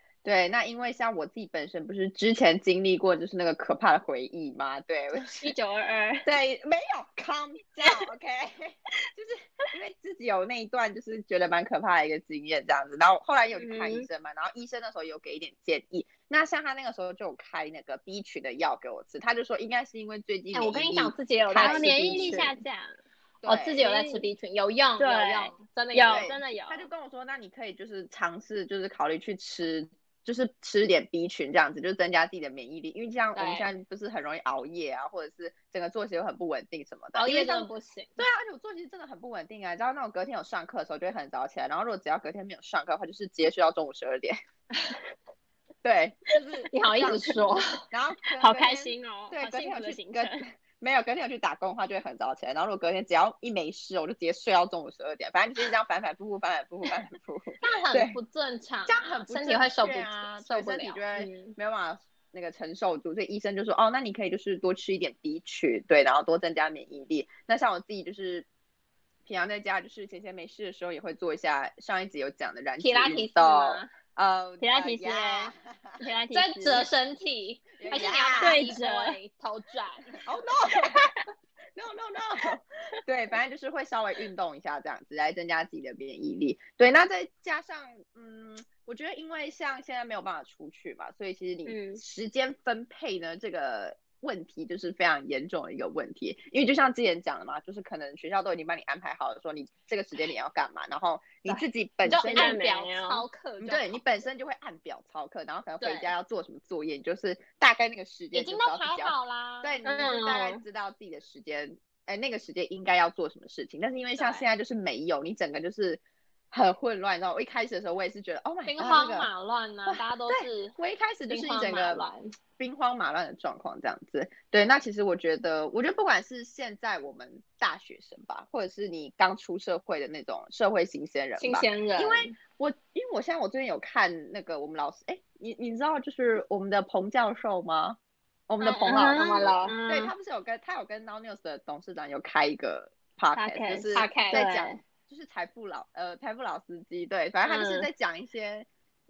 对，那因为像我自己本身不是之前经历过就是那个可怕的回忆吗？对，我 一九二二，对，没有 calm down，OK，、就是因为自己有那一段就是觉得蛮可怕的一个经验这样子，然后后来有去看医嗯生嘛，然后医生那时候有给一点建议，那像他那个时候就有开那个 B 群的药给我吃，他就说应该是因为最近哎，我跟免你疫讲，我力，自己也有太在然吃后刺免激疫鼻力群下降，我自己有在免疫吃 B 群，有用有对用，真的有用。真的有，他就跟我说，那你可以就是尝试，就是考虑去吃，就是吃一点 B 群这样子，就是增加自己的免疫力。因为像我们对现在不是很容易熬夜啊，或者是整个作息又很不稳定什么的。熬因为夜真的像不行，对啊，而且我作息真的很不稳定啊。你知道那种隔天有上课的时候就会很早起来，然后如果只要隔天没有上课的话，就是直接睡到中午十二点。 对，就是你好意这样思子说，然后可能好隔开天心哦，对，好隔幸天福有的去行隔程。 没有隔天有去打工的话，就会很早起来。然后如果隔天只要一没事，我就直接睡到中午十二点。反正就是这样反反复复，反反复复，反反复复，这样对很不正常， 这样很不身体正会受不确啊，受对不身体了就。会嗯没有办法那个承受住。所以医生就说，哦，那你可以就是多吃一点 B 群，对，然后多增加免疫力。那像我自己就是。平常在家就是闲闲没事的时候，也会做一下上一集有讲的燃脂皮拉运提斯动吗？呃，皮拉呃提斯呀在在折身体，还是你要把对衣折柜头转？ Oh no! No no no！对，反正就是会稍微运动一下这样子，来增加自己的免疫力。对，那再加上，嗯，我觉得因为像现在没有办法出去嘛，所以其实你嗯时间分配呢、这个问题就是非常严重的一个问题。因为就像之前讲的嘛，就是可能学校都已经帮你安排好了，说你这个时间点要干嘛，然后你自己你本就身现在按就没表有操课就好，对你本身就会按表操课，然后可能回对家要做什么作业，你就是大概那个时间已经就都知道自排己要好啦。对，你就是大概嗯知道自己的时间，哎、那个时间应该要做什么事情。但是因为像对现在就是没有，你整个就是很混乱，你知道吗？我一开始的时候我也是觉得，Oh my 兵 god，荒那个马乱呐，哇大家都对是我一开始就兵是一荒整马个乱兵荒马乱的状况这样子。对，那其实我觉得，我觉得不管是现在我们大学生吧，或者是你刚出社会的那种社会新鲜人新吧，鲜人，因为我因为我现在我最近有看那个我们老师，哎，你你知道就是我们的彭教授吗？我们的彭老嗯师，怎么了对他不是有跟他有跟 Now News 的董事长有开一个 podcast， Podcast，就是 podcast，在讲就是财富老呃财富老司机，对，反正他就嗯是在讲一些、